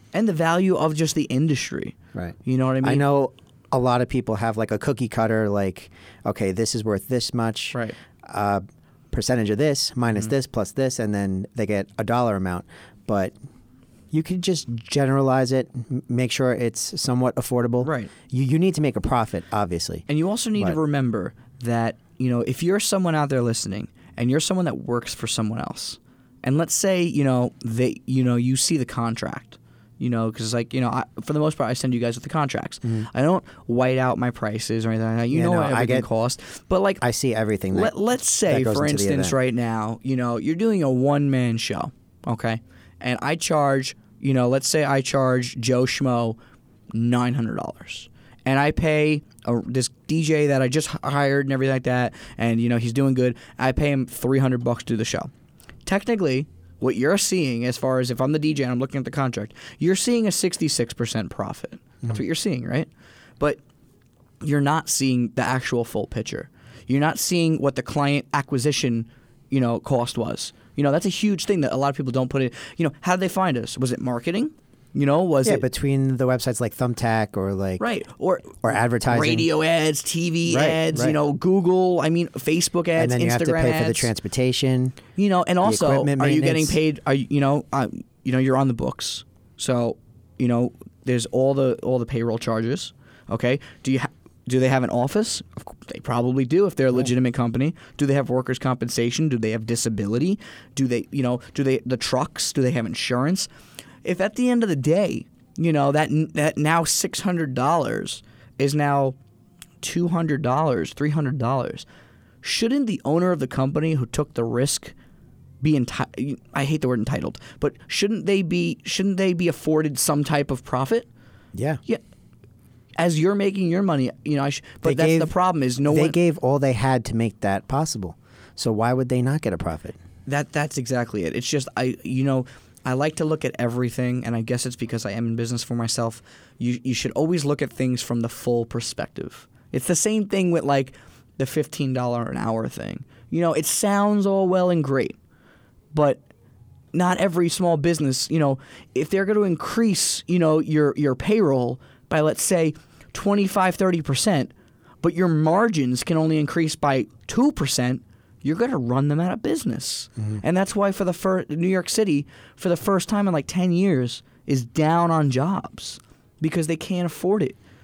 and the value of just the industry. Right. You know what I mean? I know a lot of people have like a cookie cutter, like okay, this is worth this much, Right. Mm-hmm. Uh, percentage of this minus this plus this, and then they get a dollar amount. But you can just generalize it, m- make sure it's somewhat affordable. Right. You you need to make a profit, obviously. And you also need Right. to remember that, you know, if you're someone out there listening and you're someone that works for someone else, and let's say, you know, they, you know, you see the contract, you know, because like, you know, I, for the most part, I send you guys with the contracts. I don't white out my prices or anything like that. You Mm-hmm. Yeah, know no, what I everything get- costs. But like, I see everything. That, Let, let's say, that goes for into the instance, event. right now, you know, you're doing a one man show, okay? And I charge, you know, let's say I charge Joe Schmo $900. And I pay a, this DJ that I just h- hired and everything like that, and, you know, he's doing good. I pay him 300 bucks to do the show. Technically, what you're seeing, as far as if I'm the DJ and I'm looking at the contract, you're seeing a 66% profit. Mm-hmm. That's what you're seeing, right? But you're not seeing the actual full picture. You're not seeing what the client acquisition, you know, cost was. You know, that's a huge thing that a lot of people don't put in. You know, how did they find us? Was it marketing? You know, was yeah, it between the websites like Thumbtack or like right or or advertising, radio ads, TV Right, ads, you right. know, Google, I mean, Facebook and ads, then Instagram you have to pay ads. for the transportation. You know, and also, equipment are you getting maintenance. paid? Are you, you know, uh, you know, you're on the books, so you know, there's all the all the payroll charges. Okay, do you ha- do they have an office? Of course, they probably do if they're a legitimate company. Do they have workers' compensation? Do they have disability? Do they, you know, do they the trucks? Do they have insurance? If at the end of the day, you know that n- that now six hundred dollars is now two hundred dollars, three hundred dollars. Shouldn't the owner of the company who took the risk be entitled? I hate the word entitled, but shouldn't they be? Shouldn't they be afforded some type of profit? Yeah. Yeah. As you're making your money, you know. I sh- but They that's gave- the problem is no they one. gave all they had to make that possible. So why would they not get a profit? that that's exactly it. It's just I you know I like to look at everything, and I guess it's because I am in business for myself. You you should always look at things from the full perspective. It's the same thing with like the fifteen dollar an hour thing. You know, it sounds all well and great, but not every small business, you know, if they're going to increase, you know, your your payroll by let's say 25 30%, but your margins can only increase by 2%, you're going to run them out of business. And that's why for the first New York City for the first time in like 10 years is down on jobs because they can't afford it.